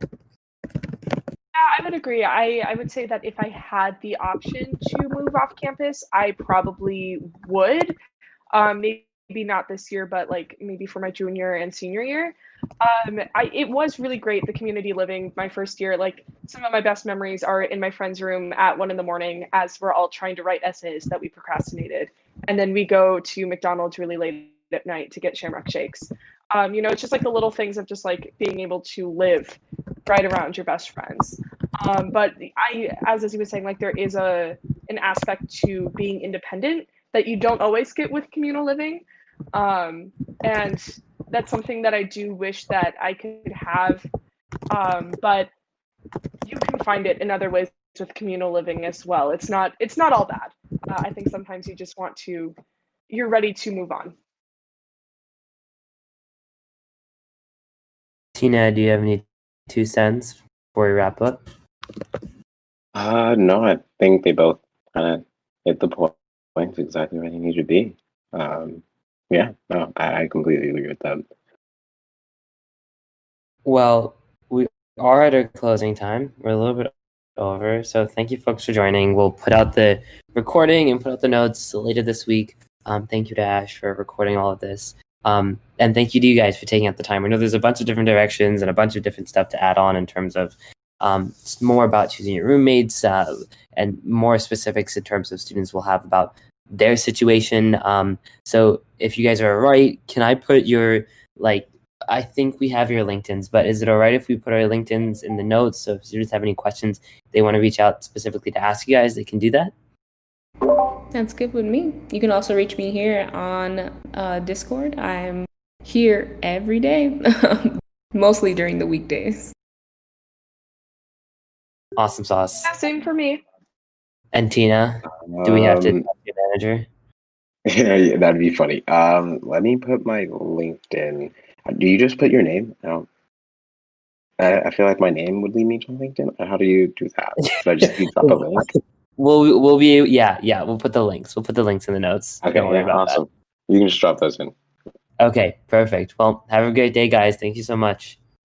I would agree. I, I would say that if I had the option to move off campus, I probably would. Um, maybe maybe not this year, but like maybe for my junior and senior year. Um, I it was really great the community living my first year. Like some of my best memories are in my friend's room at one in the morning as we're all trying to write essays that we procrastinated, and then we go to McDonald's really late at night to get Shamrock shakes. Um, you know, it's just like the little things of just like being able to live right around your best friends. Um, but I, as Izzy was saying, like there is a an aspect to being independent that you don't always get with communal living. Um, and that's something that I do wish that I could have. Um, but you can find it in other ways with communal living as well. It's not it's not all bad. Uh, I think sometimes you just want to you're ready to move on. Tina, do you have any two cents before we wrap up? Uh, no, I think they both kind of hit the point. points exactly where they need to be. Um, yeah, no, I, I completely agree with them. Well, we are at our closing time. We're a little bit over, so thank you folks for joining. We'll put out the recording and put out the notes later this week. Um, thank you to Ash for recording all of this. Um, and thank you to you guys for taking out the time. We know there's a bunch of different directions and a bunch of different stuff to add on in terms of um, it's more about choosing your roommates uh, and more specifics in terms of students will have about their situation. Um, so if you guys are right, can I put your like I think we have your LinkedIn's, but is it all right if we put our LinkedIn's in the notes? So if students have any questions they want to reach out specifically to ask you guys, they can do that. That's good with me. You can also reach me here on uh, Discord. I'm here every day, mostly during the weekdays. Awesome sauce. Yeah, same for me. And Tina, do we have to Um, your manager? yeah, yeah, that'd be funny. Um, let me put my LinkedIn. Do you just put your name? I don't. I, I feel like my name would lead me to LinkedIn. How do you do that? Should I just use drop a link? We'll we'll be yeah yeah we'll put the links we'll put the links in the notes. Okay, Don't worry yeah, about awesome. You can just drop those in. Okay, perfect. Well, have a great day, guys. Thank you so much.